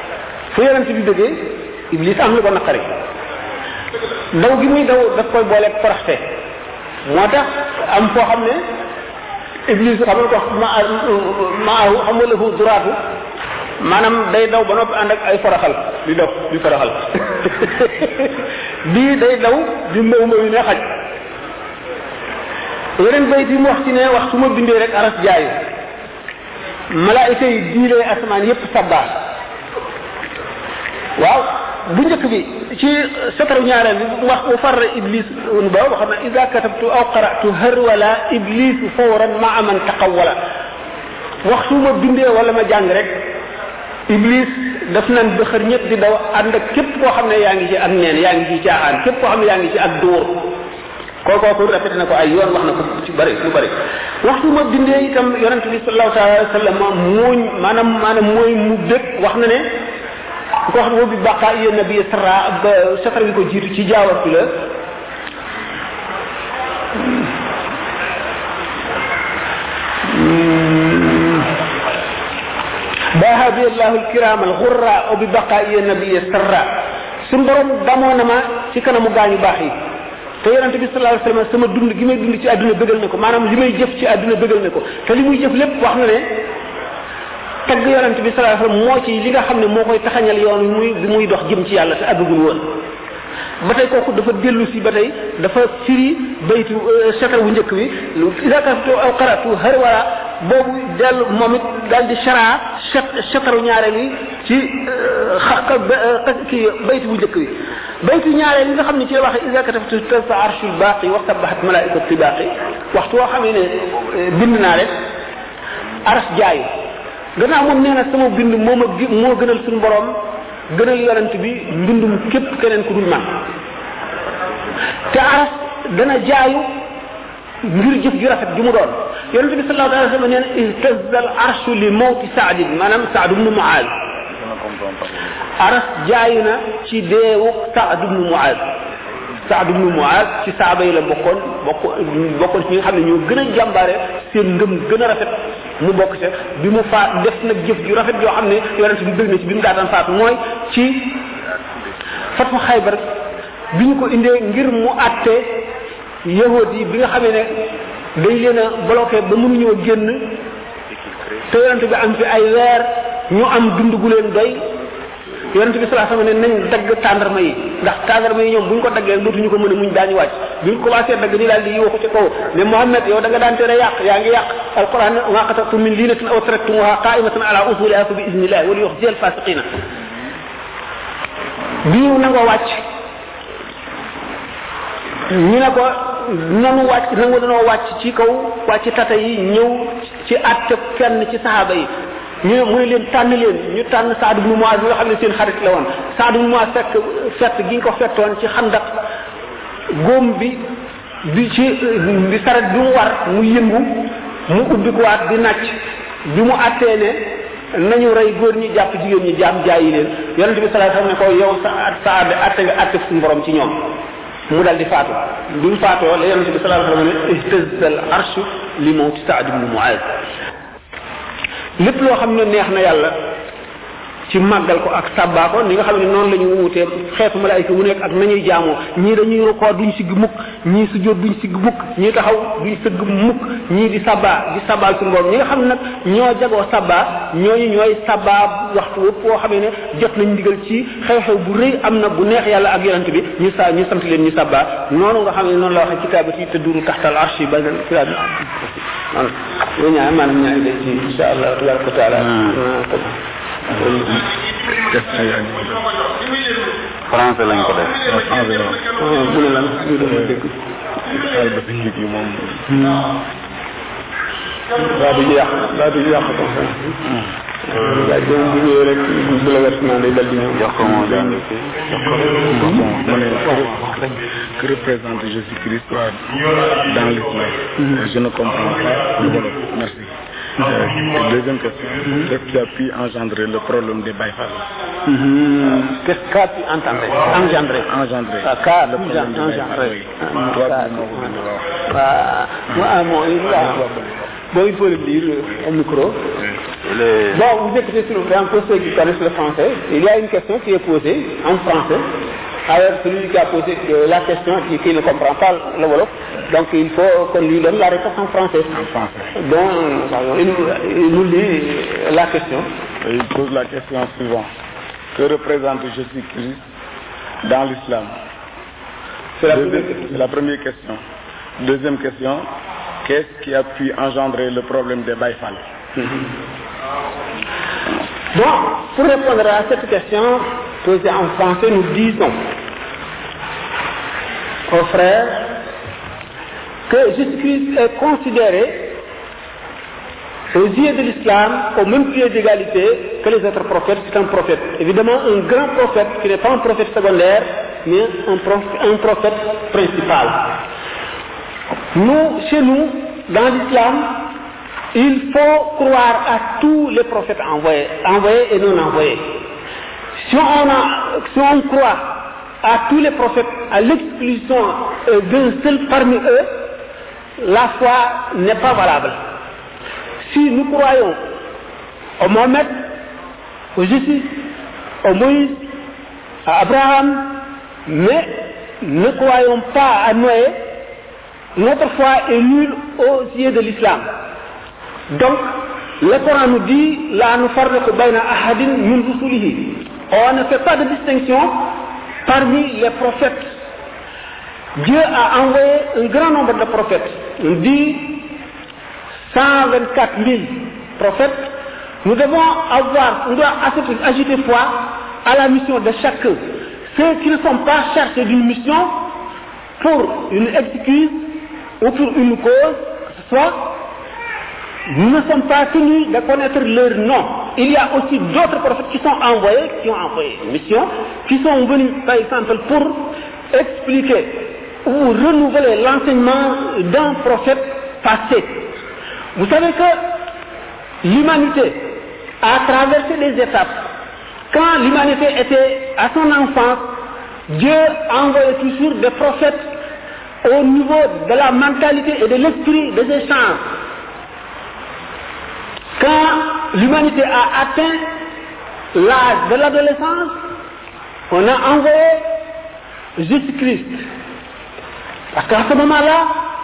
Fu yonent bi bëggee iblis am lu ko naqari. daw gi muy daw daf koy boole faraxte moo tax am foo xam ne iblis xamul ko ma maahu xamul lahu duraatu maanaam day daw ba noppi ànd ak ay faraxal di dox di faraxal bii day daw di mbaw mbaw yi ne xaj. Yeneen bayit yi mu wax ci ne wax su ma bindee rek aras jaayu. Malaayika yi diilee asamaan yépp sabbaa waaw bu njëkk bi ci sataru ñaareel bi wax wa farra iblis ba wax na ida katabtu aw qaratu har wala iblis fawran ma man taqawwala wax su ma bindee wala ma jàng rek iblis daf nan bëxër ñëpp di daw ànd ak képp koo xam ne yaa ngi ci ak neen yaa ngi ci caaxaan képp koo xam ne yaa ngi ci ak dóor kookooku répété na ko ay yoon wax na ko ci bari lu bari waxtu ma bindee itam yonente bi sallallahu taala wa sallam mooñ maanaam maanaam mooy mu dëkk wax na ne ko xam ne bi baqaa iya nabi sara ba satar bi ko jiitu ci jaawatu la alkiram alxurra o bi baqaa iya nabi sara suñ borom damoo na ma ci kanamu gaañu baax yi te yonente bi sallallahu alayhi wasallam sama dund gi may dund ci àdduna bëggal na ko maanaam li may jëf ci àdduna bëggal na ko te li muy jëf lépp wax na ne tagg yonente bi sallallahu alayhi wasallam moo ci li nga xam ne moo koy taxañal yoon muy muy dox jëm ci yàlla te àggagul woon ba tey kooku dafa dellu si ba tey dafa firi baytu setar wu njëkk bi ida karatu aw qaratu har wala boobu dellu moom it daal di chara setaru ñaareel yi ci kii baytu bu njëkk bi baytu ñaareel yi nga xam ne ci la waxe ida kataftu tasa arshul baqi wa sabahat malaikatu tibaqi waxtu woo xamee ne bind naa rek aras jaayu gannaaw moom nee na sama bind moo ma moo gënal suñu borom gënal yonent bi mbindum képp keneen ku dul man te aras dana jaayu ngir jëf ju rafet ju mu doon yonent bi sallallahu alayhi wa sallam nee na ihtazza al arshu li mawti saadin maanaam saad ibnu muaaz aras jaayu na ci deewu saad ibnu muaaz saad ibnu muaaz ci saaba yi la bokkoon bokk bokkoon ci nga xam ne ñoo gën a jàmbaare seen ngëm gën a rafet mu bokk ca bi mu faat def nag jëf ju rafet yoo xam ne yonent bi bëgg na ci bi mu daataan faatu mooy ci fatu xaybar bi ñu ko indee ngir mu àtte yahud yi bi nga xamee ne dañ leen a bloqué ba mënuñoo génn te yonent bi am fi ay weer ñu am dund gu leen doy. Yonent bi salaa sama ne nañ dagg tàndarma yi ndax tàndarma yi ñoom bu ñu ko daggee dootuñu ko mën a muñ daañu wàcc bi ñu commencé dagg ni daal di waxu ci kaw ne Muhammad yow da nga daan tere yàq yaa ngi yàq alquran ma qatartum min linatin aw taraktumuha qa'imatan ala usuliha fa bi idnillah wala yukhzi al fasiqina bi ñu nangoo wàcc ñu ne ko nanu wàcc nangu danoo wàcc ci kaw wàcc tata yi ñëw ci àtte kenn ci saxaaba yi ñu mu ne leen tànn leen ñu tànn Saad ibnu Muaz nga xam ne seen xarit la woon. Saad ibnu Muaz fekk fett gi nga ko fettoon ci xandak góom bi bi ci bi saret bi mu war mu yëngu mu ubbi ko waat di nàcc. Bi mu àttee ne nañu rey góor ñi jàpp jigéen ñi jaam jaayi leen. Yonente bi sallallahu alayhi wasallam ne ko yow sa sa atte nga àtte suñu borom ci ñoom. Mu dal di faatu. Bi mu faatoo la yonente bi sallallahu alayhi wasallam ne ihtazza al arshu li mawti Saad Muaz lépp loo xam ne neex na yàlla ci màggal ko ak sàbbaa ko ni nga xam ne noonu la ñu wuutee xeetu malaayika wu nekk ak nañuy jaamoo. ñii dañuy rukoo duñ sigg mukk ñii sujjóot duñ sigg mukk ñii taxaw duñ sëgg mukk ñii di sabbaa di sabbaal suñu borom xam ne ñoo jagoo sabbaa ñooñu ñooy sabbaa waxtu wëpp woo xamee ne jot nañ ndigal ci xew-xew bu rëy am na bu neex yàlla ak yonent bi ñu sa ñu sant leen ñu sabbaa noonu nga xam ne noonu la waxee kitaabati te duru taxtal arshi ba man bu ñaan man ñaan de ci insha allah tabaraka taala. Français lañ ko def. Bu ne lan? Ñu doon dégg ba fi yëg yi moom daa du yàq daa du yàq ko sax. laaj boobu bu ñëwee rek bu la wet naa day dal di ñëw. jox ko moo jàng ci jox ko ma ne que représente Jésus-Christ soit dans l'islam. Je ne comprends pas. Wolof. Merci. Euh, Deuxième question. Qu'est-ce qui a pu engendrer le problème des Baïfal? Qu'est-ce qu'a pu entendre? Engendrer. Engendrer. Ah, qu'a pu engendrer. oui. Toi, qu'a- bon, il faut le dire au micro. Le- Bon, vous écoutez sur le pour ceux qui connaissent le français. Il y a une question qui est posée en français. Alors, celui qui a posé la question, qui, qui ne comprend pas le Wolof, donc il faut qu'on lui donne la réponse en français. En français. Donc, il, nous- il nous lit la question. Et il pose la question suivante. Que représente Jésus-Christ dans l'islam? La c'est la première question. Deuxième question. Qu'est-ce qui a pu engendrer le problème des Baïfal? Bon, pour répondre à cette question posée en français, nous disons aux frères que Jésus-Christ est considéré aux yeux de l'islam au même pied d'égalité que les autres prophètes, c'est un prophète. Évidemment, un grand prophète qui n'est pas un prophète secondaire, mais un prophète, un prophète principal. Nous, chez nous, dans l'islam, il faut croire à tous les prophètes envoyés, et non envoyés. Si on, si on croit à tous les prophètes à l'exclusion euh, d'un seul parmi eux, la foi n'est pas valable. Si nous croyons au Mohamed, au Jésus, au Moïse, à Abraham, mais ne croyons pas à Noé, notre foi est nulle aux yeux de l'islam. Donc, le Coran nous dit, la ahadin min. On ne fait pas de distinction parmi les prophètes. Dieu a envoyé un grand nombre de prophètes. On dit 124 000 prophètes. Nous devons avoir, on doit ajouter foi à la mission de chacun. Ceux qui ne sont pas chargés d'une mission pour une excuse ou pour une cause, que ce soit, nous ne sommes pas tenus de connaître leur nom. Il y a aussi d'autres prophètes qui sont envoyés, qui ont envoyé une mission, qui sont venus, par exemple, pour expliquer ou renouveler l'enseignement d'un prophète passé. Vous savez que l'humanité a traversé des étapes. Quand l'humanité était à son enfance, Dieu envoyait toujours des prophètes au niveau de la mentalité et de l'esprit des échanges. Quand l'humanité a atteint l'âge de l'adolescence, on a envoyé Jésus-Christ. Parce qu'à ce moment-là,